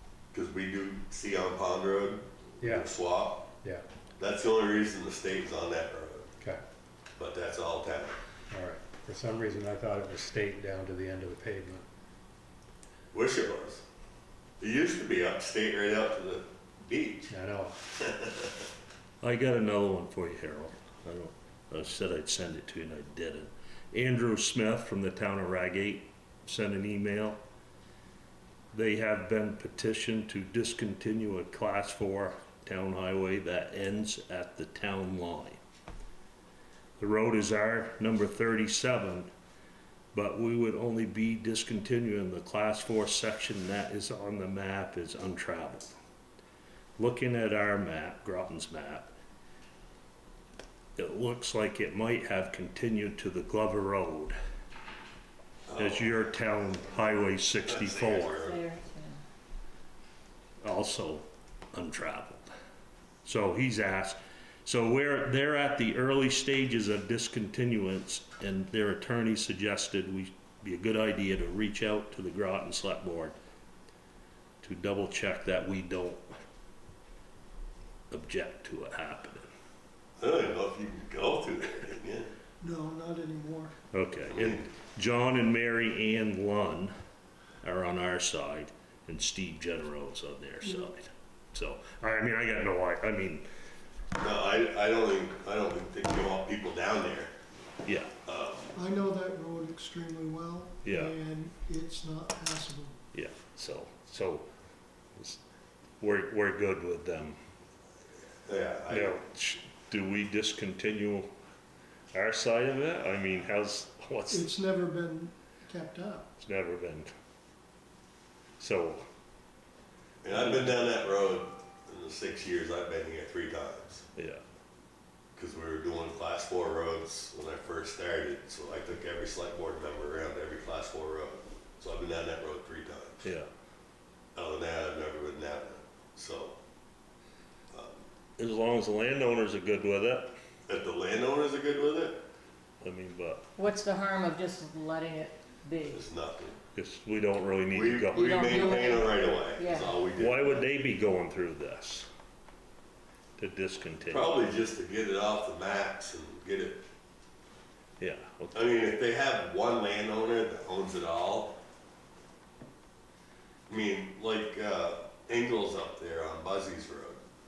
because we do see on Pond Road, Yeah, swap. yeah, That's the only reason the state was on that road, okay, but that's all town. all right. For some reason, I thought it was state down to the end of the pavement. Wish it was. It used to be upstate right out to the beach. I know, I got another one for you, Harold. I don't, I said I'd send it to you and I didn't. Andrew Smith from the town of Ragate sent an email. They have been petitioned to discontinue a class four town highway that ends at the town line. The road is our number thirty-seven, but we would only be discontinuing the class four section that is on the map is untraveled looking at our map, Groton's map, it looks like it might have continued to the Glover Road as your town Highway Oh. That's the sixty-four, road. There, also untraveled. So he's asked, so we're, they're at the early stages of discontinuance, and their attorney suggested we, be a good idea to reach out to the Groton Select Board to double check that we don't object to it happening. I don't even know if you can go through there, can you? No, not anymore. Okay, and John and Mary Ann Lunn are on our side, and Steve Genero's on their side. So, I mean, I got no, I, I mean, No, I, I don't think, I don't think they don't want people down there. yeah, I know that road extremely well. Yeah. And it's not passable. yeah, so, so, it's- we're, we're good with them. Yeah, I, Now, sh- do we discontinue our side of it? I mean, how's, what's? It's never been kept up. It's never been. So, and I've been down that road in the six years I've been here three times. yeah, Because we were doing class four roads when I first started, so I took every select board member around every class four road. So I've been down that road three times. yeah. Other than that, I've never been down it. So, As long as the landowners are good with it, if the landowners are good with it, I mean, but What's the harm of just letting it be? it's nothing. it's, we don't really need We, to we go. You don't do maintain it. a right of way, is Yeah. all we Why do. would they be going through this? To discontinue? Probably just to get it off the maps and get it, Yeah, well, I mean, if they have one landowner that owns it all, I mean, like, uh, Ingles up there on Buzzy's Road,